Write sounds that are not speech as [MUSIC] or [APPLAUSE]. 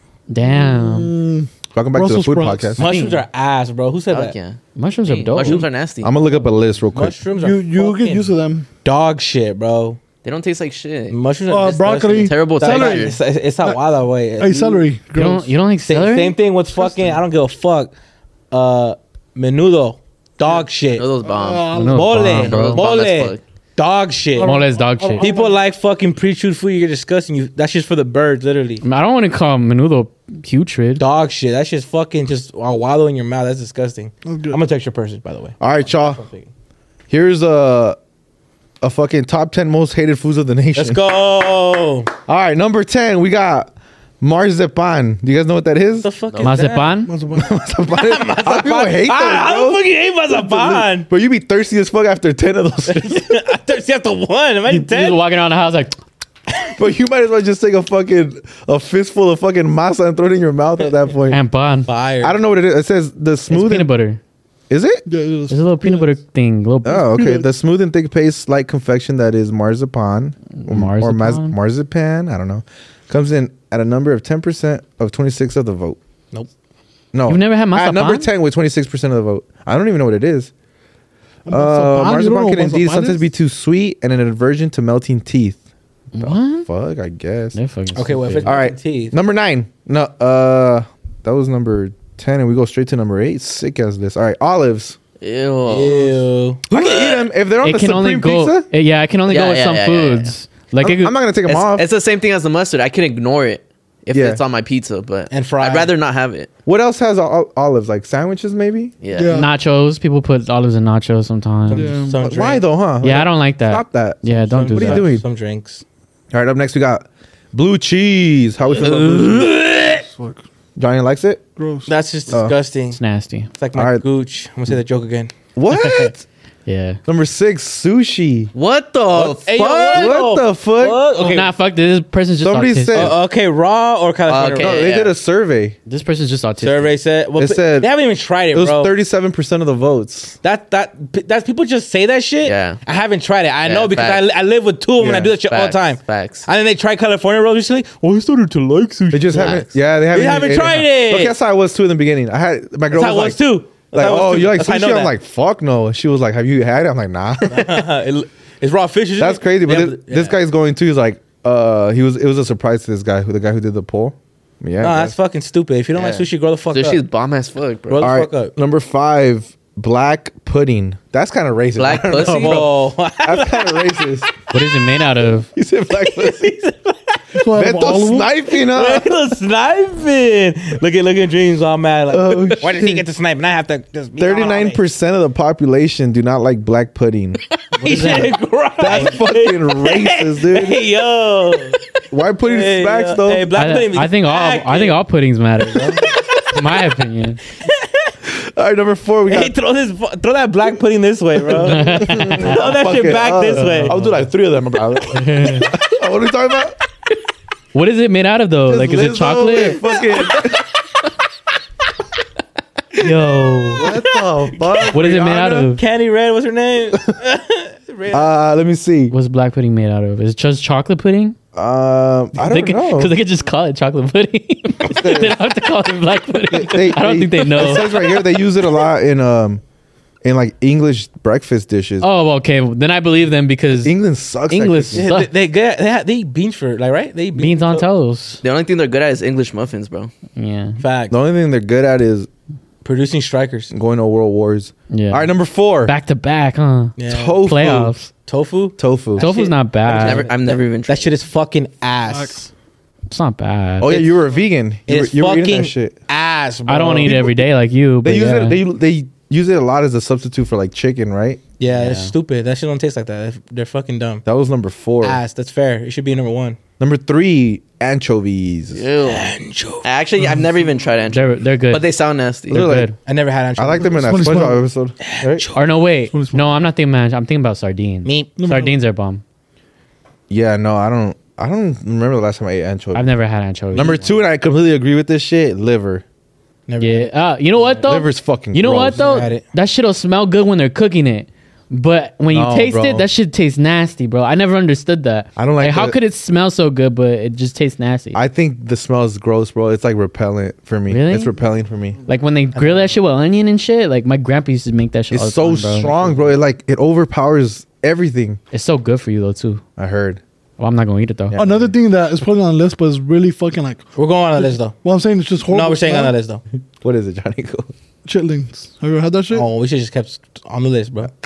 Damn, Welcome back Brussels to the food sprouts. podcast. Mushrooms are ass, bro. Who said Fuck that? yeah. mushrooms Hey, are dope. mushrooms are nasty. I'm gonna look up a list real quick. Mushrooms are you you get fucking used to them. dog shit, bro. they don't taste like shit. Mushrooms Uh, are broccoli, Terrible Celery. texture. It's, it's, it's not wild that way. Hey, celery. you don't you don't like Same, celery? same thing with fucking. I don't give a fuck. Uh, menudo, dog shit. Know those bombs. I know it's Mole, bomb, bro. Those bomb as mole, fuck. dog shit. Mole is dog shit. People like fucking pre-chewed food. You're disgusting. You that's just for the birds, literally. I don't want to call menudo putrid. Dog shit. That shit's fucking just uh, wallow in your mouth. That's disgusting. I'm good. gonna text your person, by the way. All right, y'all. Here's a a fucking top ten most hated foods of the nation. Let's go. What All right, number ten, we got marzipan. Do you guys know what that is? [LAUGHS] the fuck is that? Mazepan? What's about- Marzipan. A lot of people hate Ah, I, I those, don't bro. fucking hate Mazapan. [LAUGHS] But you be thirsty as fuck after ten of those. shits. I'm thirsty after one. Am I Just dead? walking around the house like, but you might as well just take a fucking a fistful of fucking masa and throw it in your mouth at that point. and pan. It's Fire. I don't know what it is. It says the smooth peanut and, butter. is it? Yeah, it was- There's a little peanut butter thing. Little [LAUGHS] Oh, okay. The smooth and thick paste like confection that is marzipan, or mar- or maz- Marzipan? marzipan, I don't know, comes in at a number of 10% of 26 of the vote. Nope. No. You've never had At number marzipan? 10 with 26% of the vote. I don't even know what it is. Uh, Mazapan? You don't know marzipan what can indeed mazapan sometimes is? be too sweet and an aversion to melting teeth. The What? fuck, I guess. They're fucking Okay, well, if stupid. it- All right. Teeth. Number nine. No, uh, that was number 10, and we go straight to number eight. Sick as this. All right, olives. Ew. Ew. I [GASPS] can eat them if they're on it the can supreme only go. pizza. it- yeah, it can only go Yeah, with yeah, some yeah, yeah, yeah. foods. Like, it I'm, could- I'm not gonna take them off. It's, it's the same thing as the mustard. I could ignore it if Yeah. it's on my pizza, but And fried. I'd rather not have it. What else has ol- olives? Like sandwiches, maybe. Yeah. Yeah. nachos. People put olives in nachos sometimes. Yeah, Yeah. Some But Why drink- though, huh? I don't like that. Stop that. Yeah, don't do some- What are you that. doing? Some drinks. All right, up next we got blue cheese. How we feel about blue cheese? Fuck. Johnny likes it. Gross. That's just Oh. disgusting. It's nasty. It's like my Alright. gooch. I'm gonna say that joke again. What? [LAUGHS] Yeah. Number six, sushi. What the fuck? Hey, yo, What the fuck? What? Okay. Nah, fuck. This person's just Somebody autistic. said- Uh, okay, raw or California Okay. No, raw? they Yeah. did a survey. this person's just autistic. Survey said. Well, It p- said- they haven't even tried it, It was bro. thirty-seven percent of the votes. That that p- that's people just say that shit. Yeah. I haven't tried it. I Yeah, know because I, li- I live with two of them and I Yeah. do that shit all the Facts, time. facts. And then they try California rolls recently. Well, I started to like sushi. They just Nice. haven't. Yeah, they haven't. even haven't ate tried it. Look, that's how I was too in the beginning. I had my girl That's how it was was like, too. That's like, how it was oh, too. you like That's how I sushi? know I'm that. like, fuck no. She was like, have you had it? I'm like, [LAUGHS] [LAUGHS] nah. It- it's raw fish. isn't [LAUGHS] That's it? crazy. But Yeah, this, yeah. this guy's going too. He's like, uh, he was. It was a surprise to this guy, who the guy who did the poll. Yeah. No, I guess. that's fucking stupid. If you don't like Yeah. sushi, grow the fuck Dude, up. she's bomb as fuck, bro. Grow the All fuck right. up. Number five, black pudding. That's kind of racist. Black I don't know. pussy? Whoa. [LAUGHS] That's kind of racist. What is it made out of? He said black [LAUGHS] pussy. So I have all Beto of them? [LAUGHS] sniping Look [LAUGHS] up. at the sniping. Look at look at dreams all mad. Like, Oh, why did he get to snipe and I have to just be on all day? Thirty-nine [LAUGHS] percent of the population do not like black pudding. He said grind. That's fucking racist, dude. Hey yo, Why pudding hey, smacks yo. though? Hey, black I, pudding I think all smack, I think all puddings matter. [LAUGHS] bro. In my opinion. All right, number four, we got. Hey, throw this, fu- throw that black pudding this [LAUGHS] way, bro. throw that fuck shit it, back uh, this way. I'll do like three of [LAUGHS] them. [LAUGHS] About it. what are we talking about? What is it made out of though? like, is it chocolate? Fucking. Yo. What the fuck? What is it made out Rihanna? of? Candy Red, what's [LAUGHS] her name? Red. Uh, let me see. What's black pudding made out of? Is it just chocolate pudding? Um, I They don't could, know. Because they could just call it chocolate [LAUGHS] pudding. [LAUGHS] they don't have to call it black pudding. I don't think they It know. says right here they use it a lot in um, in like English breakfast dishes. Oh, okay. Then I believe them because England sucks. at England cooking. Yeah, they, they get they, had, they eat beans for it, like right. They eat beans on toast. The only thing they're good at is English muffins, bro. Yeah. Fact. The only thing they're good at is Producing strikers. going to world wars. Yeah. All right, number four. back to back, huh? Yeah. tofu. Playoffs. Tofu. Tofu. Tofu's not bad. Never, I've never even tried. That shit is fucking ass. It's not bad. Oh yeah, you were a vegan. You were, It's you were eating fucking that shit. ass. Bro. I don't want to eat it every day like you. But They use yeah. it. They they use it a lot as a substitute for like chicken, right? Yeah, that's Yeah. stupid. That shit don't taste like that. They're- They're fucking dumb. That was number four. Ass. That's fair. It should be number one. Number three, anchovies. Ew. Actually, I've never even tried anchovies. they're they're good. But they sound nasty. They're good. like- I never had anchovies. I like them in that Smelly, SpongeBob smelly. episode. Right? or no, wait, Smelly, smelly. no, I'm not thinking about. I'm thinking about sardines. Me. Sardines are bomb. Yeah, no, I don't. I don't remember the last time I ate anchovies. I've never had anchovies. Number two, and I completely agree with this shit. Liver. Never had it. Yeah. Uh, you know what though? Liver's fucking. You know gross. what though? Had it. That shit'll smell good when they're cooking it, but when you No, taste bro. it, that shit tastes nasty, bro. I never understood that. I don't like how the- could it smell so good, but it just tastes nasty. I think the smell is gross, bro. It's like repellent for me. Really? It's repelling for me. like when they grill that shit with onion and shit. Like my grandpa used to make that shit. all It's the so time, bro. strong, bro. It like it overpowers everything. It's so good for you though too. I heard. Well, I'm not gonna eat it [LAUGHS] though. Another thing that is probably on the list, but is really fucking like. We're going on a list though. What I'm saying is just horrible. No, we're saying on smell. the list though. What is it, Johnny? Go. Chitlins. Have you ever had that shit? Oh, we should just kept on the list, bro.